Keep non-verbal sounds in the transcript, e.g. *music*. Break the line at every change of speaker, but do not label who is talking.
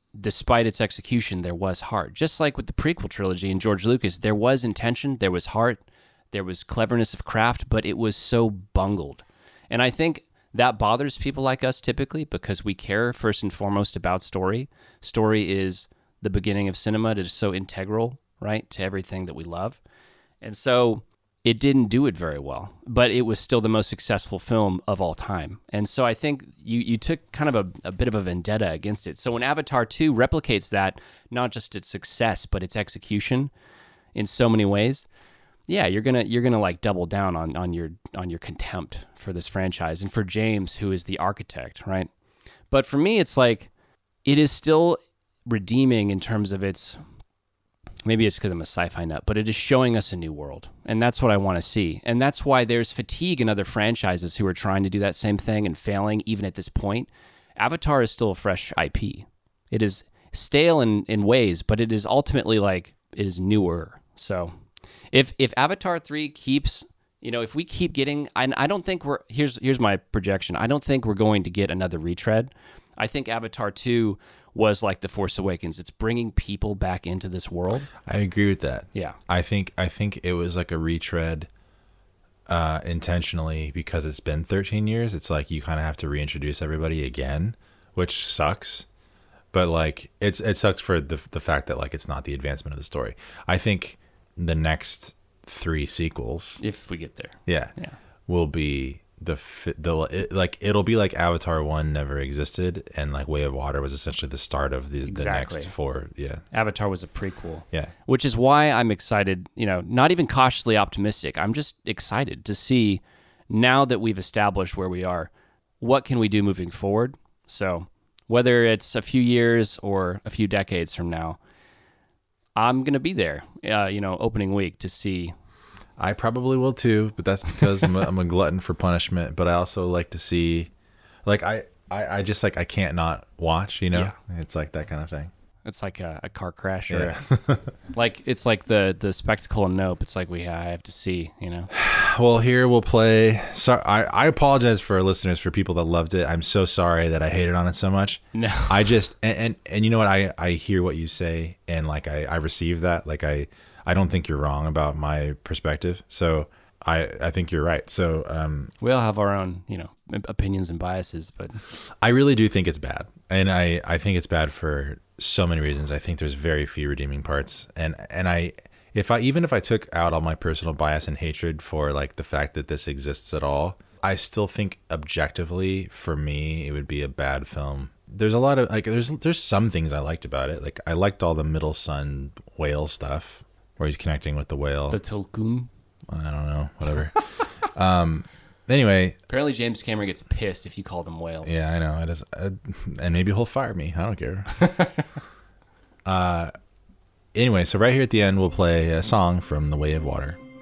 despite its execution, there was heart. Just like with the prequel trilogy and George Lucas, there was intention, there was heart, there was cleverness of craft, but it was so bungled. And I think that bothers people like us typically because we care first and foremost about story. Story is the beginning of cinema. It is so integral, right, to everything that we love. And so it didn't do it very well, but it was still the most successful film of all time. And so I think you, you took kind of a, a bit of a vendetta against it. So when Avatar 2 replicates that, not just its success, but its execution in so many ways, yeah, you're gonna you're gonna like double down on, on your on your contempt for this franchise and for James, who is the architect, right? But for me, it's like it is still redeeming in terms of its maybe it's because I'm a sci-fi nut, but it is showing us a new world, and that's what I want to see. And that's why there's fatigue in other franchises who are trying to do that same thing and failing even at this point. Avatar is still a fresh IP. It is stale in in ways, but it is ultimately like it is newer. So if if Avatar 3 keeps you know, if we keep getting, I, I don't think we're here's here's my projection. I don't think we're going to get another retread. I think Avatar 2 was like The Force Awakens. It's bringing people back into this world.
I agree with that.
Yeah.
I think I think it was like a retread uh intentionally because it's been 13 years. It's like you kind of have to reintroduce everybody again, which sucks. But like it's it sucks for the the fact that like it's not the advancement of the story. I think the next 3 sequels,
If we get there.
yeah,
Yeah.
will be the the it, like it'll be like Avatar 1 never existed and like Way of Water was essentially the start of the,
Exactly.
the next four, yeah.
Avatar was a prequel.
Yeah.
Which is why I'm excited, you know, not even cautiously optimistic. I'm just excited to see now that we've established where we are, what can we do moving forward? So, whether it's a few years or a few decades from now, I'm to be there, uh, you know, opening week to see.
I probably will too, but that's because I'm a, I'm a glutton for punishment. But I also like to see, like I, I, I just like I can't not watch. You know,
Yeah.
it's like that kind of thing.
It's like a, a car crash or
Yeah. *laughs*
like *laughs* it's like the the spectacle in Nope. It's like we I have to see, you know. *sighs*
well, here we'll play. So I, I apologize for our listeners for people that loved it. I'm so sorry that I hated on it so much.
No.
I just and, and and you know what I I hear what you say and like I I receive that. Like I I don't think you're wrong about my perspective. So I I think you're right. So um
We all have our own, you know, opinions and biases, but
I really do think it's bad, and I I think it's bad for so many reasons. I think there's very few redeeming parts, and and I if I even if I took out all my personal bias and hatred for like the fact that this exists at all, I still think objectively for me it would be a bad film. There's a lot of like there's there's some things I liked about it. Like I liked all the middle son whale stuff where he's connecting with the whale.
the Tulkun.
I don't know, whatever. *laughs* um anyway,
Apparently, James Cameron gets pissed if you call them whales.
Yeah, I know. It is, uh, and maybe he'll fire me. I don't care. *laughs* uh, anyway, so right here at the end, we'll play a song from The Way of Water.